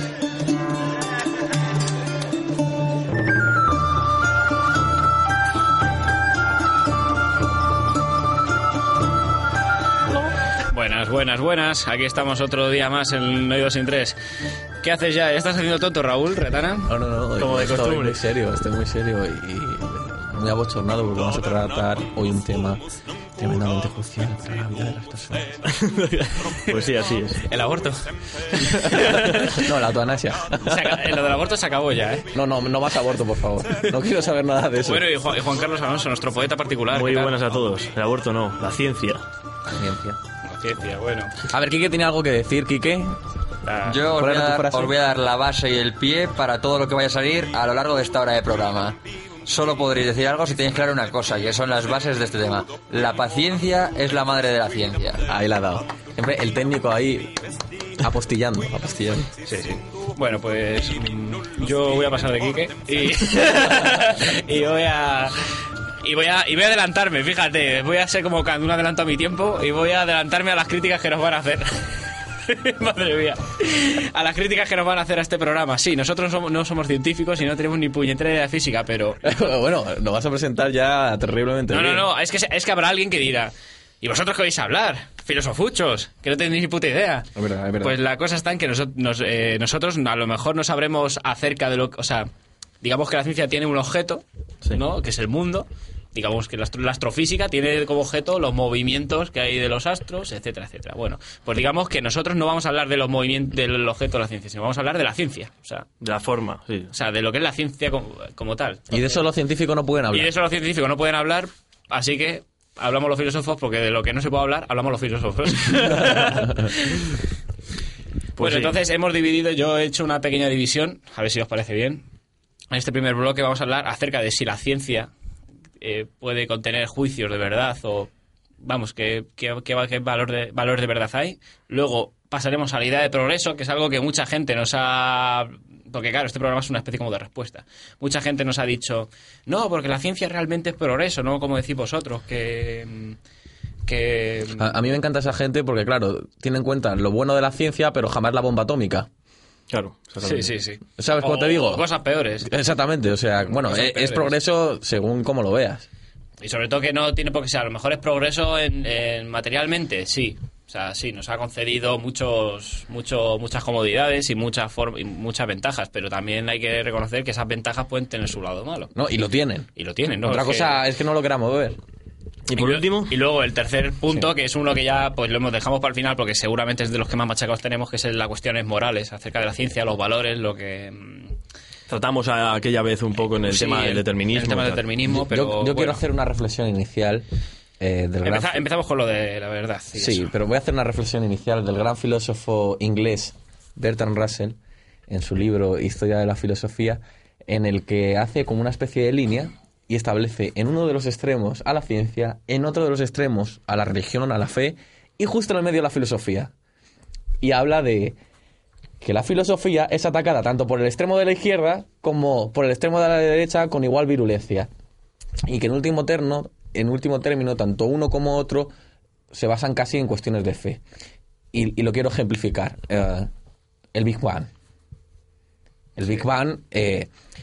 Buenas, buenas, buenas. Aquí estamos otro día más en Oídos sin Tres. ¿Qué haces ya? ¿Estás haciendo tonto, Raúl, Retana? No, no, no. Como de estoy costumbre. muy serio, estoy muy serio y, y muy abochornado porque vamos a tratar hoy un tema tremendamente crucial para la vida de las personas. Pues sí, así es. El aborto. No, la eutanasia. Eh, Lo del aborto se acabó ya, ¿eh? No, no, no más aborto, por favor. No quiero saber nada de eso. Bueno, y Juan, y Juan Carlos Alonso, nuestro poeta particular. Muy buenas a todos. El aborto no, la ciencia. Ciencia. La ciencia, bueno. A ver, Quique tiene algo que decir, Quique. La- Yo os ¿Cuál voy, a dar, os voy a dar la base y el pie para todo lo que vaya a salir a lo largo de esta hora de programa. Solo podréis decir algo si tenéis claro una cosa, que son las bases de este tema. La paciencia es la madre de la ciencia. Ahí la ha dado. Siempre el técnico ahí apostillando, apostillando. Sí, sí. Bueno, pues mm, yo voy a pasar de Quique y, y voy a... Y voy, a, y voy a adelantarme, fíjate, voy a ser como cuando un adelanto a mi tiempo y voy a adelantarme a las críticas que nos van a hacer. Madre mía. A las críticas que nos van a hacer a este programa. Sí, nosotros somos- no somos científicos y no tenemos ni puñetera idea de física, pero... bueno, lo vas a presentar ya terriblemente No, no, bien. no, es que, es que habrá alguien que dirá... ¿Y vosotros qué vais a hablar? Filosofuchos, que no tenéis ni puta idea. Es verdad, es verdad. Pues la cosa está en que noso- nos- eh, nosotros a lo mejor no sabremos acerca de lo que... O sea, digamos que la ciencia tiene un objeto, Sí. ¿no? Que es el mundo. Digamos que la, astro- la astrofísica tiene como objeto los movimientos que hay de los astros, etcétera, etcétera. Bueno, pues digamos que nosotros no vamos a hablar de los movimientos del objeto de la ciencia, sino vamos a hablar de la ciencia. O sea, De la forma, sí. o sea de lo que es la ciencia como, como tal. Y de eso los científicos no pueden Y hablar. de eso los científicos no pueden hablar, así que hablamos los filósofos, porque de lo que no se puede hablar, hablamos los filósofos. bueno, sí. entonces hemos dividido, yo he hecho una pequeña división, a ver si os parece bien. En este primer bloque vamos a hablar acerca de si la ciencia eh, puede contener juicios de verdad o, vamos, qué, qué, qué, valor, de, valor de verdad hay. Luego pasaremos a la idea de progreso, que es algo que mucha gente nos ha... Porque claro, este programa es una especie como de respuesta. Mucha gente nos ha dicho, no, porque la ciencia realmente es progreso, no como decís vosotros, que... mm, que A, a mí me encanta esa gente porque, claro, tiene en cuenta lo bueno de la ciencia, pero jamás la bomba atómica. Claro. sí, exactamente. sí, sí. ¿Sabes cómo te digo? cosas peores. Exactamente, o sea, bueno, es, progreso según cómo lo veas. Y sobre todo que no tiene por qué ser. A lo mejor es progreso en, en materialmente, sí. O sea, sí, nos ha concedido muchos, mucho, muchas comodidades y muchas, y muchas ventajas, pero también hay que reconocer que esas ventajas pueden tener su lado malo. ¿no? Y lo tienen. Y lo tienen, ¿no? Otra Es que- cosa es que no lo queramos ver. Y por último, Y luego el tercer punto, que es uno que ya pues lo hemos dejamos para el final, porque seguramente es de los que más machacados tenemos, que es las cuestiones morales acerca de la ciencia, los valores, lo que... mm, tratamos a aquella vez un poco en el sí, tema del determinismo. El tema y del tal. determinismo, yo pero... yo bueno, quiero hacer una reflexión inicial eh, del gran... empeza- empezamos con lo de la verdad. y Sí, eso. pero voy a hacer una reflexión inicial del gran filósofo inglés Bertrand Russell en su libro Historia de la Filosofía, en el que hace como una especie de línea y establece en uno de los extremos a la ciencia, en otro de los extremos a la religión, a la fe, y justo en el medio la filosofía. Y habla de que la filosofía es atacada tanto por el extremo de la izquierda como por el extremo de la derecha con igual virulencia. Y que en último, terno, en último término, tanto uno como otro se basan casi en cuestiones de fe. Y, y lo quiero ejemplificar. Eh, el Big Bang. El Big Bang eh,